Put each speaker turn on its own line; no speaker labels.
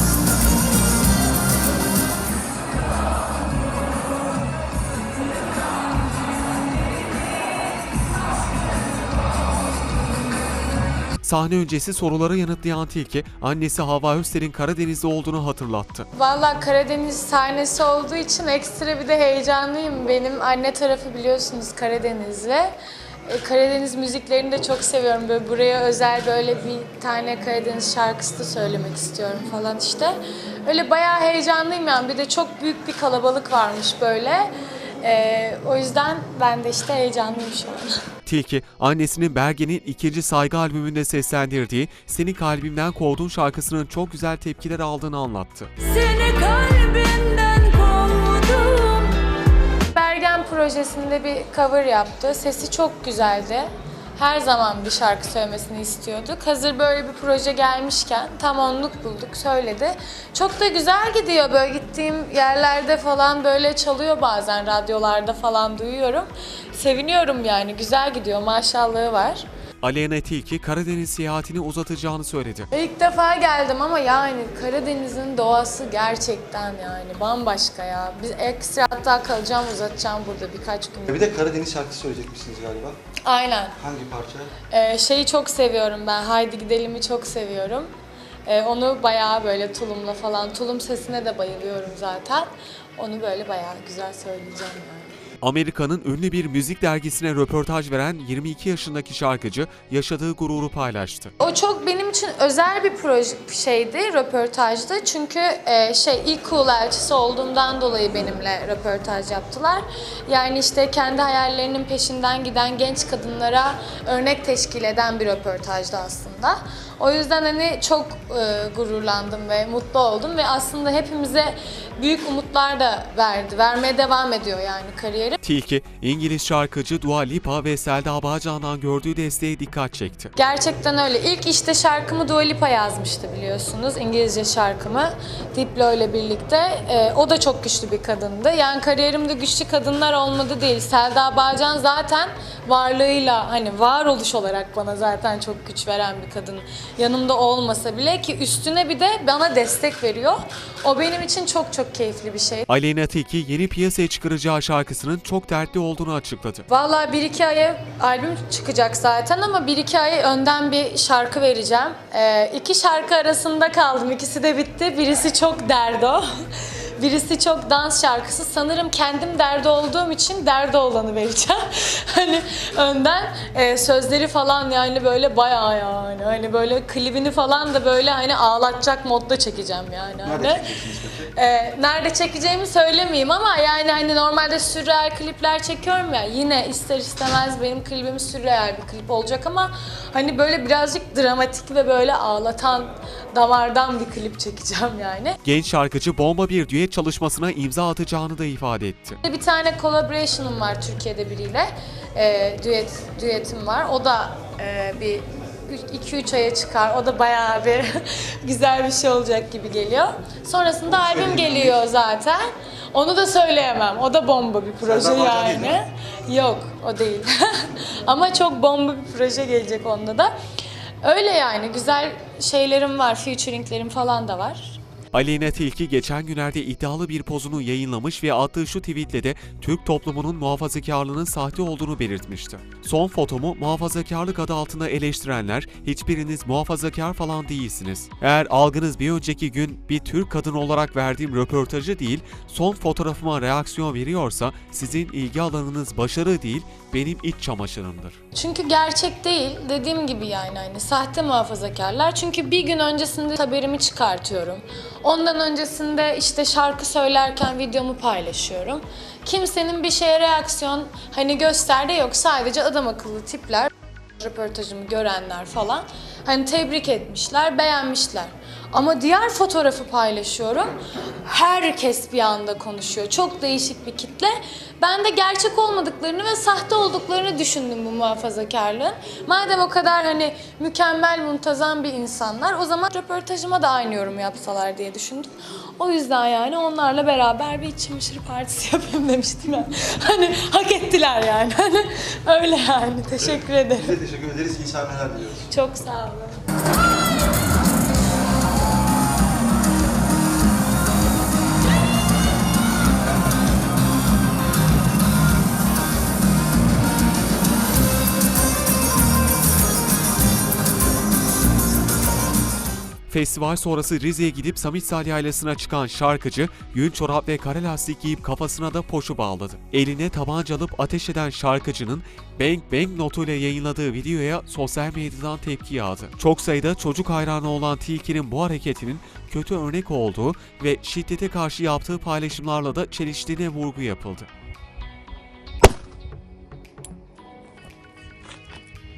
Sahne öncesi sorulara yanıtlayan Tilki, annesi Hava Özter'in Karadeniz'de olduğunu hatırlattı.
Valla Karadeniz sahnesi olduğu için ekstra bir de heyecanlıyım. Benim anne tarafı biliyorsunuz Karadenizli. E, Karadeniz müziklerini de çok seviyorum. Böyle buraya özel böyle bir tane Karadeniz şarkısı da söylemek istiyorum falan işte. Öyle bayağı heyecanlıyım yani. Bir de çok büyük bir kalabalık varmış böyle. E, o yüzden ben de işte heyecanlıyım şu an.
Tilki, annesinin Bergen'in ikinci saygı albümünde seslendirdiği Seni Kalbimden Kovdun şarkısının çok güzel tepkiler aldığını anlattı.
Seni kalbimden kovdum
Bergen projesinde bir cover yaptı. Sesi çok güzeldi. Her zaman bir şarkı söylemesini istiyorduk. Hazır böyle bir proje gelmişken tam onluk bulduk, söyledi. Çok da güzel gidiyor. Böyle gittiğim yerlerde falan böyle çalıyor bazen radyolarda falan duyuyorum. Seviniyorum yani. Güzel gidiyor. Maşallahı var.
Aleyna Tilki, Karadeniz seyahatini uzatacağını söyledi.
İlk defa geldim ama yani Karadeniz'in doğası gerçekten yani bambaşka ya. Biz ekstra hatta kalacağım, uzatacağım burada birkaç gün.
Bir de Karadeniz şarkısı söyleyecekmişsiniz galiba.
Aynen.
Hangi parça?
Ee, şeyi çok seviyorum ben. Haydi gidelim'i çok seviyorum. Ee, onu bayağı böyle tulumla falan. Tulum sesine de bayılıyorum zaten. Onu böyle bayağı güzel söyleyeceğim yani.
Amerika'nın ünlü bir müzik dergisine röportaj veren 22 yaşındaki şarkıcı yaşadığı gururu paylaştı.
O çok benim için özel bir proje şeydi, röportajdı. Çünkü e, şey ilk Cool elçisi olduğumdan dolayı benimle röportaj yaptılar. Yani işte kendi hayallerinin peşinden giden genç kadınlara örnek teşkil eden bir röportajdı aslında. O yüzden hani çok e, gururlandım ve mutlu oldum ve aslında hepimize büyük umutlar da verdi. Vermeye devam ediyor yani kariyeri.
Tilki, İngiliz şarkıcı Dua Lipa ve Selda Bağcan'dan gördüğü desteğe dikkat çekti.
Gerçekten öyle. İlk işte şarkımı Dua Lipa yazmıştı biliyorsunuz. İngilizce şarkımı. Diplo ile birlikte. Ee, o da çok güçlü bir kadındı. Yani kariyerimde güçlü kadınlar olmadı değil. Selda Bağcan zaten varlığıyla hani varoluş olarak bana zaten çok güç veren bir kadın. Yanımda olmasa bile ki üstüne bir de bana destek veriyor. O benim için çok çok keyifli bir şey.
Aleyna Tilki yeni piyasaya çıkaracağı şarkısının çok dertli olduğunu açıkladı.
Vallahi bir iki aya albüm çıkacak zaten ama bir iki ay önden bir şarkı vereceğim. Ee, iki şarkı arasında kaldım. İkisi de bitti. Birisi çok derdo. Birisi çok dans şarkısı. Sanırım kendim derdi olduğum için derdi olanı vereceğim. hani önden e, sözleri falan yani böyle bayağı yani. Hani böyle klibini falan da böyle hani ağlatacak modda çekeceğim yani.
Nerede
Hani. Ee, nerede çekeceğimi söylemeyeyim ama yani hani normalde sürreal klipler çekiyorum ya yine ister istemez benim klibim sürreal bir klip olacak ama hani böyle birazcık dramatik ve böyle ağlatan damardan bir klip çekeceğim yani.
Genç şarkıcı bomba bir düet çalışmasına imza atacağını da ifade etti.
Bir tane collaboration'ım var Türkiye'de biriyle. Ee, düet, düetim var. O da e, bir 2-3 aya çıkar. O da bayağı bir güzel bir şey olacak gibi geliyor. Sonrasında albüm geliyor zaten. Onu da söyleyemem. O da bomba bir proje
Serdar
yani. Yok, o değil. Ama çok bomba bir proje gelecek onda da. Öyle yani güzel şeylerim var, featuringlerim falan da var.
Aleyna Tilki geçen günlerde iddialı bir pozunu yayınlamış ve attığı şu tweetle de Türk toplumunun muhafazakarlığının sahte olduğunu belirtmişti. Son fotomu muhafazakarlık adı altında eleştirenler hiçbiriniz muhafazakar falan değilsiniz. Eğer algınız bir önceki gün bir Türk kadın olarak verdiğim röportajı değil son fotoğrafıma reaksiyon veriyorsa sizin ilgi alanınız başarı değil benim iç çamaşırımdır.
Çünkü gerçek değil. Dediğim gibi yani hani sahte muhafazakarlar. Çünkü bir gün öncesinde haberimi çıkartıyorum. Ondan öncesinde işte şarkı söylerken videomu paylaşıyorum. Kimsenin bir şeye reaksiyon hani gösterdiği yok. Sadece adam akıllı tipler röportajımı görenler falan hani tebrik etmişler, beğenmişler. Ama diğer fotoğrafı paylaşıyorum. Herkes bir anda konuşuyor. Çok değişik bir kitle Ben de gerçek olmadıklarını ve sahte olduklarını düşündüm bu muhafazakarlığın. Madem o kadar hani mükemmel, muntazam bir insanlar o zaman röportajıma da aynı yorum yapsalar diye düşündüm. O yüzden yani onlarla beraber bir iç çamaşırı partisi yapayım demiştim ben. Hani hak ettiler yani. Hani öyle yani. Teşekkür ederim.
Biz de teşekkür ederiz. İyi sahneler diliyoruz.
Çok sağ olun.
Festival sonrası Rize'ye gidip Samit Salih Yaylası'na çıkan şarkıcı, yün çorap ve kara lastik giyip kafasına da poşu bağladı. Eline tabanca alıp ateş eden şarkıcının Bang Bang notuyla yayınladığı videoya sosyal medyadan tepki yağdı. Çok sayıda çocuk hayranı olan Tilki'nin bu hareketinin kötü örnek olduğu ve şiddete karşı yaptığı paylaşımlarla da çeliştiğine vurgu yapıldı.